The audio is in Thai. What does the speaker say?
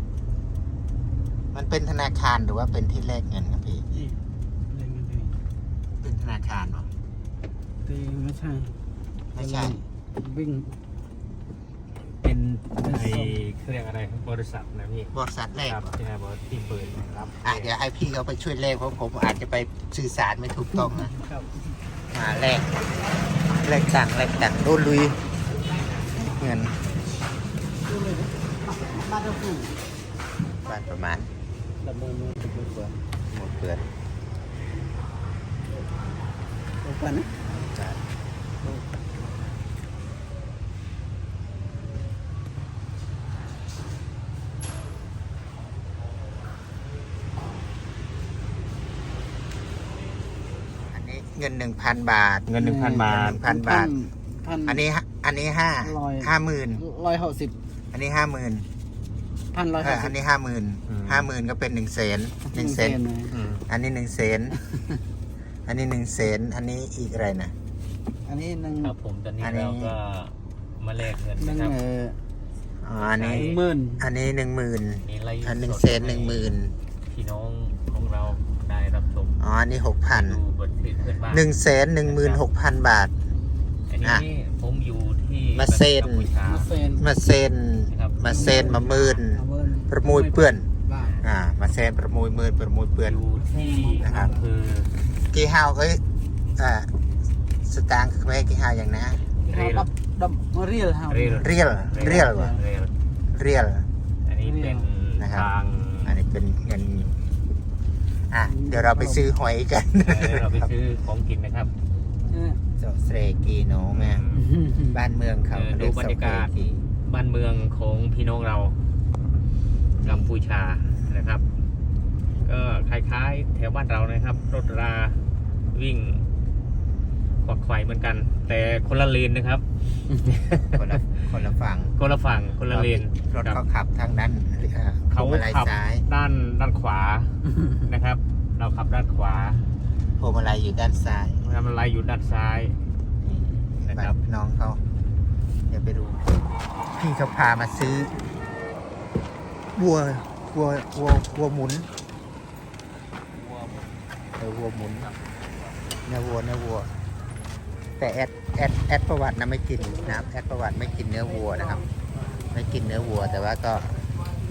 มันเป็นธนาคารหรือว่าเป็นที่แลกเงินครับพี่นี่เล่นกันดีเป็นธนาคารเนาะตีไม่ใช่ ไม่ใช่ วิ่ง เป็นไอเขาเรียกอะไรบริษัทนะพี่ บริษัทแรกครับเหรอที่ไหนบริษัทที่เปิดรับอะเดี๋ยวให้พี่เขาไปช่วยเลขเพราะผมอาจจะไปสื่อสารไม่ถูกต้องนะครับ มาแลกแลกตังค์แลกตังค์โดนลุยเงินบ้านเราปลูกบ้านประมาณดำเนินมาถูกเปิดหมดเกินเปิดกันนะ อั นนี้เงินหนึ่งพันบาทเงินหนึ่งพันบาท หนึ่งพันบาท พัน อันนี้ฮะอันนี้ห้าร้อย ห้าหมื่นร้อยหกสิบอันนี้ห้าหมื่นพันร้อยเอหอกสิอับนนี้ห้าหมื่นห้าหมื่นก็เป็นหนึ่งแสนหนึ่งแสนเลยอืมอันนี้หนึ่งแสนอันนี้หนึ่งแสนอันนี้อีกอะไรนะ อันนี้หนึ่งครับผมตอนนี้อันนี้ เราก็มาแลกเงินหนึ่นะงครับ เอ่ออ๋ออันนี้หนึ่งหมื่นอันนี้หนึ่งหมื่นนี่ไล่อันหนึ่งสดแสนหนึ่งหมื่นพี่น้องของเราได้ รับชมอ๋ออันนี้หกพันดูบทเพลงเพื่อนบ้านหนึ่งแสนหนึ่งหมื่นหกพันบาท อันอะนี้ผมอยู่ที่มาเซ็นกัมพูชามาเซนมาเซ็นครับมาเซ็นมาหมื่นเอาเวิร์นประมูลเปื้อนบ้าอ่ามาเซ็นประมูลหมื่นประมูลเปื้อน อยู่ที่นะครับ อำเภอกี่ห้าวเอ้ยอ่าสตางค์ไม่ให้กี่ห้าวอย่างนะเอาดับดับเรียลเฮาเรลเรียลเรียลวะเรลเรียล อันนี้เป็นนะครับ ทางอันนี้เป็นเงิน อะเดี๋ยวเราไปซื้อหอยกันเออเราไปซื้อของกินนะครับเออโซเซกีโนแม่บ้านเมืองเขาเออดูบรรยากาศเรียโซเซบ้านเมืองของพี่น้องเรากัมพูชานะครับ ก็คล้ายๆแถวบ้านเรานะครับ รถราวิ่ง ขวักไขว่เหมือนกัน แต่คนละเลนนะครับ คนละคนละฝั่งคนละฝั่งคนละเลนรถครับเขาขับทางด้านอ่าเขาพวงมาลัยขับซ้ายด้านด้านขวานะครับ เราขับด้านขวาพวงมาลัยอยู่ด้านซ้ายทำอะไรอยู่ด้านซ้ายนี่นะครับบ้านน้องเขาเดี๋ยวไปดู พี่เขาพามาซื้อวัววัววัววัวหมุนเออวัวหมุนเนื้อวัวเนื้อวัว แต่แอดแอดแอดประวัตินะไม่กินนะครับแอดประวัติไม่กินเนื้อวัวนะครับ ไม่กินเนื้อวัว แต่ว่าก็